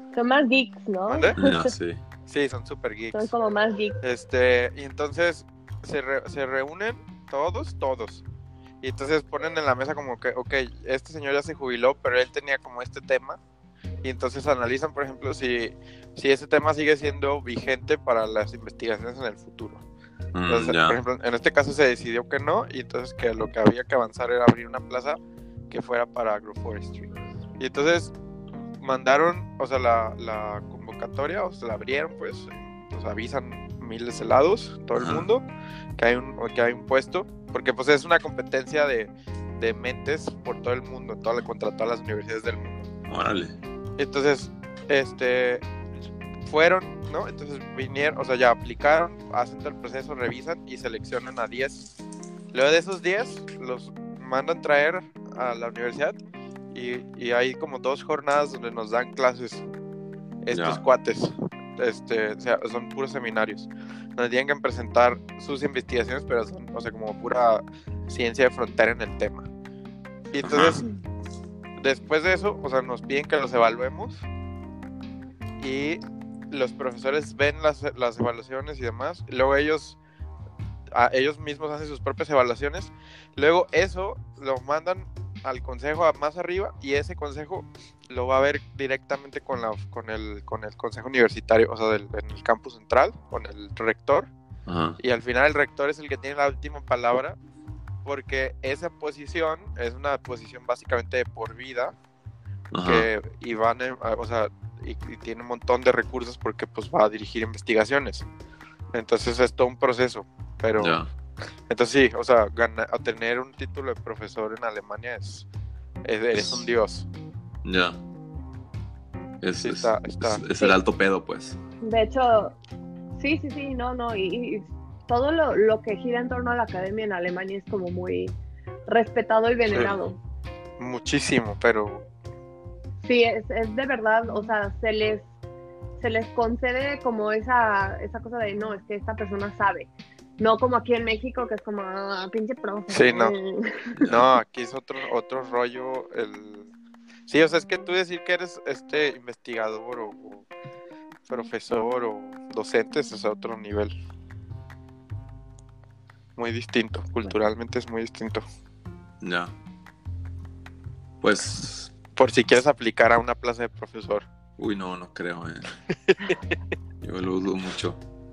Son más geeks, ¿no? ¿Mande? No, sí. Sí, son super geeks. Son como más geeks. Este, y entonces se, re- se reúnen todos, todos. Y entonces ponen en la mesa como que, ok, este señor ya se jubiló, pero él tenía como este tema. Y entonces analizan, por ejemplo, si, si ese tema sigue siendo vigente para las investigaciones en el futuro. Mm, Entonces, ya. por ejemplo, en este caso se decidió que no, y entonces que lo que había que avanzar era abrir una plaza que fuera para agroforestry. Y entonces mandaron, o sea, la, la convocatoria, o sea, la abrieron, pues, nos avisan miles de lados, todo el Ajá. mundo, que hay un, que hay un puesto, porque pues es una competencia de, de mentes por todo el mundo, toda la, contra todas las universidades del mundo. Órale. Entonces, este, fueron, ¿no? Entonces vinieron, o sea, ya aplicaron, hacen todo el proceso, revisan y seleccionan a 10. Luego de esos 10, los mandan traer a la universidad y, y hay como dos jornadas donde nos dan clases estos Ya. cuates. Este, o sea, son puros seminarios donde tienen que presentar sus investigaciones, pero son, o sea, como pura ciencia de frontera en el tema. Y entonces, después de eso, o sea, nos piden que los evaluemos y los profesores ven las, las evaluaciones y demás. y Luego ellos, a- ellos mismos hacen sus propias evaluaciones. Luego eso lo mandan al consejo a- más arriba y ese consejo lo va a ver directamente con, la, con, el, con el consejo universitario, o sea, del, en el campus central, con el rector Ajá. y al final el rector es el que tiene la última palabra porque esa posición es una posición básicamente de por vida Ajá. que y van en- a- o sea y, y tiene un montón de recursos porque pues va a dirigir investigaciones entonces es todo un proceso pero Ya. entonces sí o sea gana- a tener un título de profesor en Alemania es, es- eres un dios Ya. Es, Sí, es- está- está. es- es el alto pedo, pues. De hecho, sí, sí, sí, no, no. Y, y todo lo, lo que gira en torno a la academia en Alemania es como muy respetado y venerado. muchísimo pero Sí, es, es de verdad, o sea, se les, se les concede como esa, esa cosa de no, es que esta persona sabe. No como aquí en México, que es como, ah, pinche profe. Sí, no. No, aquí es otro, otro rollo. El... Sí, o sea, es que tú decir que eres este investigador o, o profesor o docente ese es a otro nivel. Muy distinto, culturalmente es muy distinto. Ya. Pues. Por si quieres aplicar a una plaza de profesor. Uy, no, no creo, eh. Yo lo dudo mucho.